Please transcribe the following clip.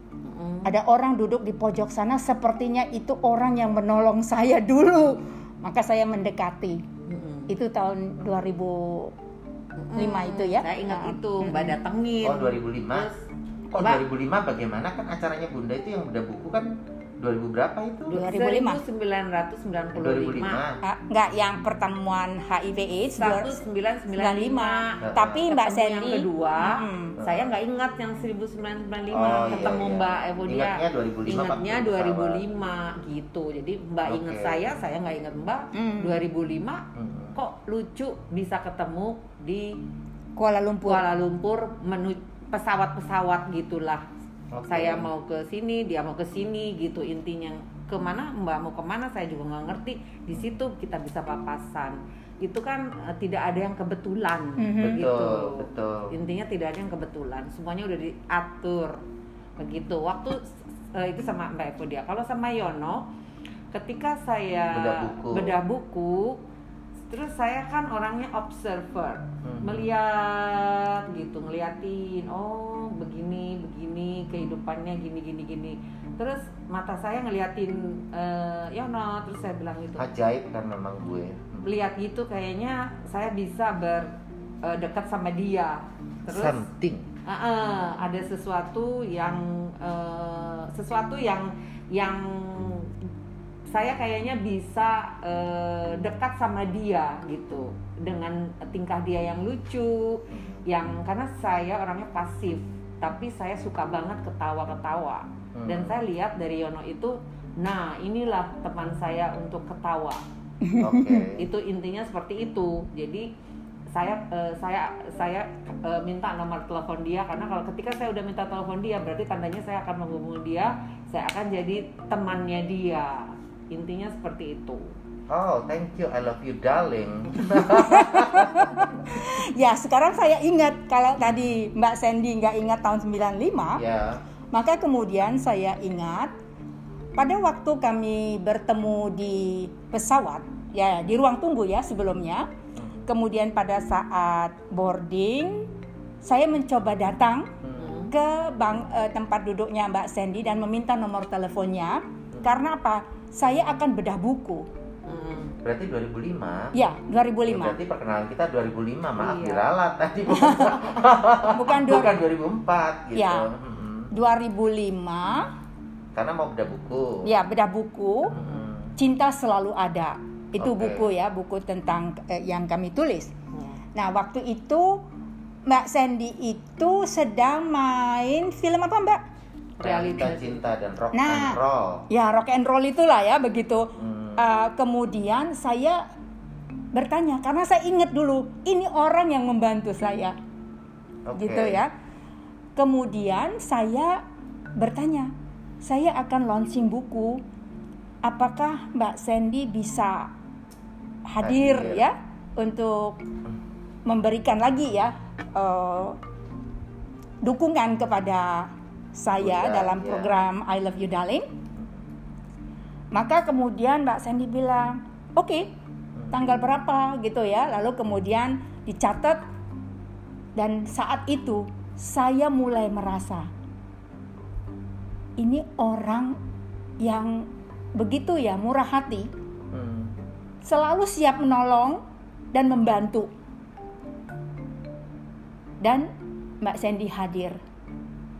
Mm-mm. ada orang duduk di pojok sana sepertinya itu orang yang menolong saya dulu. Maka saya mendekati. Mm-mm. Itu tahun 2005 itu ya. Saya ingat Ah, itu. Mbak datengin. Oh 2005. Terus, Kok Mbak. 2005 bagaimana kan acaranya Bunda itu yang Bunda buku kan 2000 berapa itu? 2005. 1995 Ah, enggak yang pertemuan HIV AIDS dua- 1995 Tapi Mbak Ketemu yang Sandy kedua Mm-mm. saya nggak ingat yang 1995 Oh, iya, ketemu iya. Mbak Evodia Ingatnya 2005 ingatnya waktu 2005 gitu jadi Mbak Oke. ingat saya saya nggak ingat Mbak Mm. 2005 Hmm. kok lucu bisa ketemu di Kuala Lumpur. Kuala Lumpur menu pesawat-pesawat gitulah Oke. saya mau ke sini dia mau ke sini gitu intinya ke mana mbak mau ke mana saya juga nggak ngerti di situ kita bisa papasan itu kan eh, tidak ada yang kebetulan Mhm. begitu Betul, betul. intinya tidak ada yang kebetulan semuanya udah diatur begitu waktu eh, itu sama mbak Eko dia kalau sama Yono ketika saya Bedah buku. bedah buku terus saya kan orangnya observer Mhm. melihat gitu ngeliatin oh begini begini kehidupannya gini gini gini terus mata saya ngeliatin eh, Yono terus saya bilang gitu Ajaib kan memang gue. Hmm. lihat gitu kayaknya saya bisa berdekat sama dia terus Something. eh, eh, ada sesuatu yang eh, sesuatu yang yang saya kayaknya bisa eh, dekat sama dia gitu. Dengan tingkah dia yang lucu yang karena saya orangnya pasif tapi saya suka banget ketawa-ketawa. Hmm. dan saya lihat dari Yono itu nah inilah teman saya untuk ketawa. Oke. itu intinya seperti itu. Jadi saya eh, saya saya eh, minta nomor telepon dia karena kalau ketika saya udah minta telepon dia berarti tandanya saya akan menghubungi dia saya akan jadi temannya dia intinya seperti itu Oh, thank you. I love you, darling. Ya, sekarang saya ingat kalau tadi Mbak Sandy nggak ingat tahun 95, ya. maka kemudian saya ingat pada waktu kami bertemu di pesawat, ya di ruang tunggu ya sebelumnya. Kemudian pada saat boarding, saya mencoba datang Hmm. ke bang, eh, tempat duduknya Mbak Sandy dan meminta nomor teleponnya. Karena apa? Saya akan bedah buku. Hmm. Berarti 2005. Ya, 2005. Berarti perkenalan kita 2005. Maaf Iya. diralat tadi. Bukan dua- Bukan 2004 gitu. Ya. Mm-mm. 2005 Karena mau bedah buku. ya bedah buku Mm-mm. cinta selalu ada itu Oke. buku ya buku tentang eh, yang kami tulis Hmm. nah waktu itu Mbak Sandy itu sedang main film apa Mbak Realita cinta dan rock Nah. and roll. ya rock and roll itulah ya begitu Hmm. Eh, kemudian saya bertanya karena saya ingat dulu ini orang yang membantu saya Oke. gitu ya kemudian saya bertanya saya akan launching buku apakah Mbak Sandy bisa hadir, Hadir. ya untuk memberikan lagi ya eh, dukungan kepada saya Bunda, dalam ya. program I Love You Darling maka kemudian Mbak Sandy bilang oke tanggal berapa gitu ya lalu kemudian dicatat dan saat itu saya mulai merasa ini orang yang begitu ya murah hati, Hmm. selalu siap menolong dan membantu. Dan Mbak Sandy hadir